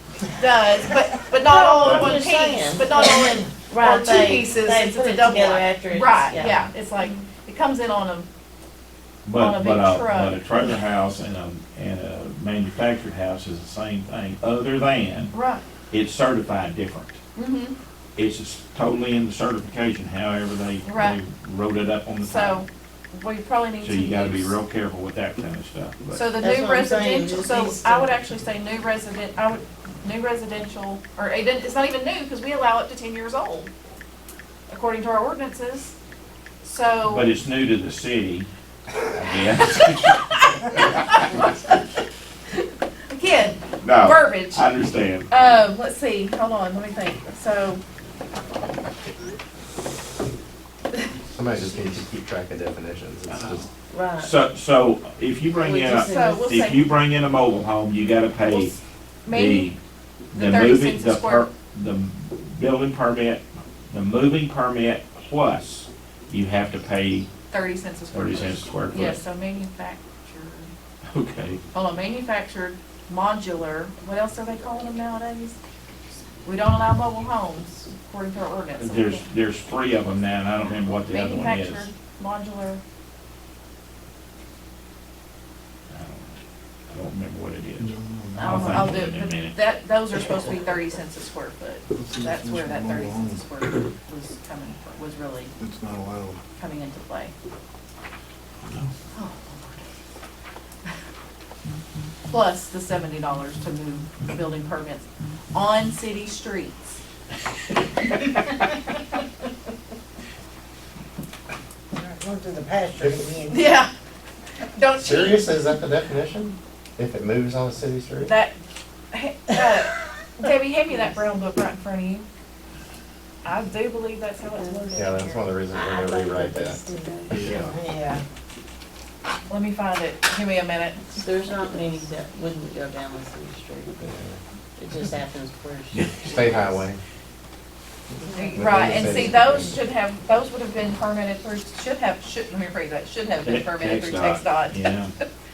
does, but, but not No, all in I'm one just piece, saying. but not all in, Right, two they- pieces, they it's put a it double together wide. after it's- right, yeah, it's like, it comes in on a, On but, a but big a, truck. but a trailer house and a, and a manufactured house is the same thing, other than right, it's certified different. mm-hmm. It's just totally in the certification, however they, they Right. wrote it up on the So, top. we probably need to So use. you gotta be real careful with that kind of stuff, but, So the That's new what I'm saying, residential, just so these I two. would actually say new resident, I would, new residential, or it didn't, it's not even new, because we allow up to ten years old, according to our ordinances. but So, it's new to the city, I guess. again, No, verbiage. Oh. I understand. Um, let's see, hold on, let me think, so, Somebody just needs to keep track of definitions, it's just. Right. So, so if you bring We in, just a said- so we'll if say, you bring in a mobile home, you gotta we'll pay s- the, maybe, the the 30 moving, cents a the square. per, the building permit, the moving permit plus you have to pay thirty cents a square thirty foot. cents a square foot. Yeah, so manufactured, Okay, hold on, manufactured, modular, what else are they calling them nowadays? We don't allow mobile homes, according to our ordinance. so we there's, can't- there's three of them now and I don't remember what the other one is. Manufactured, modular, I don't- I don't remember what it I is. don't know, Mm-hmm. I'll I'll do, think of it in a it, minute. but that, those are supposed to be thirty cents a square foot. So that's where that thirty cents a square foot was coming, fr- was really It's not allowed. coming into play. Oh, Lord. Plus the seventy dollars to move building permits on city streets. Going through the pasture again. Yeah, don't cheat. Serious, is that the definition? If it moves on a city street? That, hey, uh, Debbie, hand me that brown book right in front of you. I do believe that's how it's worded. Yeah, that's one of the reasons we're gonna rewrite that. Yeah. Yeah. Let me find it. Give me a minute. There's not many that wouldn't go down the city street. Yeah. It just happens where. State highway. Right, and see, those should have, those would have been permitted through, should have, should, let me rephrase that, should have been permitted through text dot. Yeah,